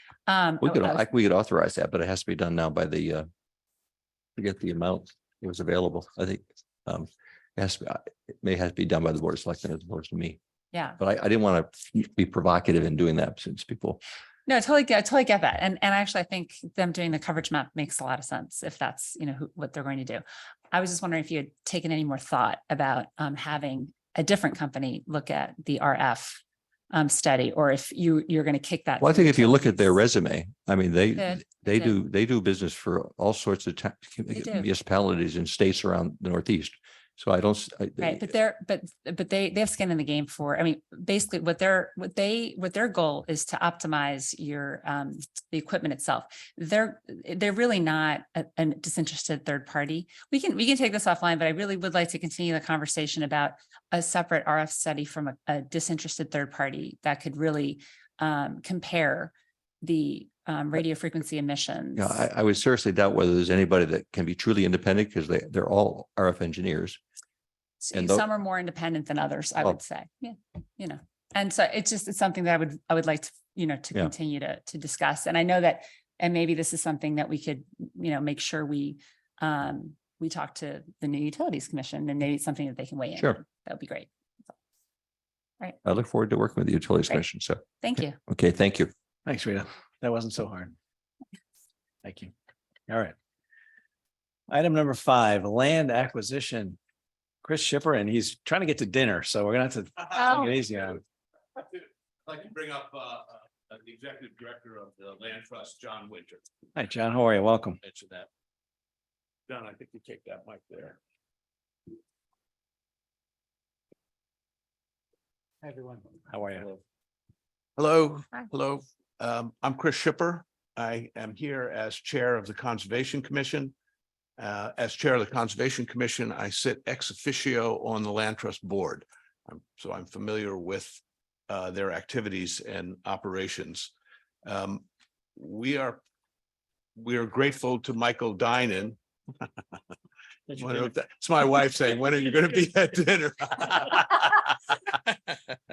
Um, We I- could, I was- I- we could authorize that, but it has to be done now by the, uh, forget the amount that was available. I think, um, it has, to- it may have to be done by the board of selectmen as opposed to me. yeah, But I, I didn't want to be provocative in doing that since people, no, I totally, get- I totally get that. And, and actually I think them doing the coverage map makes a lot of sense if that's, you know, who, what they're going to do. I was just wondering if you had taken any more thought about, um, having a different company look at the RF, um, study, or if you, you're going to kick that. well, I to think if you look at their utilities. resume, I mean, they, Yeah, they yeah. do, they do business for all sorts of ta- do. municipalities and states around the Northeast. So I don't, s- I- Right, but they're, but, but they, they have skin in the game for, I mean, basically what their, what they, what their goal is to optimize your, um, the equipment itself. They're, they're really not a, a disinterested third party. We can, we can take this offline, but I really would like to continue the conversation about a separate RF study from a, a disinterested third party that could really, um, compare the, um, radio frequency emissions. Yeah, I, I would seriously doubt whether there's anybody that can be truly independent because they, they're all RF engineers. So And tho- Some are more independent than others, I Well- would say. Yeah, you know, and so it's just, it's something that I would, I would like to, you know, to Yeah. continue to, to discuss. And I know that, and maybe this is something that we could, you know, make sure we, um, we talk to the new utilities commission and maybe it's something that they can weigh in. Sure. on. That'd be great. I look forward to working with the Utilities Great. Commission. So, Thank you. okay, thank you. Thanks, Rita. That wasn't so hard. Thank you. All right. Item number five, land acquisition. Chris Shipper, and he's trying to get to dinner, so we're gonna have to take Oh. it easy on him. I'd like to bring up uh, uh, the executive director of the land trust, John Winter. Hi, John, how are you? Welcome. Mention that. John, I think you take that mic there. Everyone. How are you? Hello, Hi. hello. Um, I'm Chris Shipper. I am here as Chair of the Conservation Commission. Uh, as Chair of the Conservation Commission, I sit ex officio on the Land Trust Board. Um, So I'm familiar with uh, their activities and operations. Um, we are, we are grateful to Michael Dinan. It's my wife saying, when are you going to be at dinner?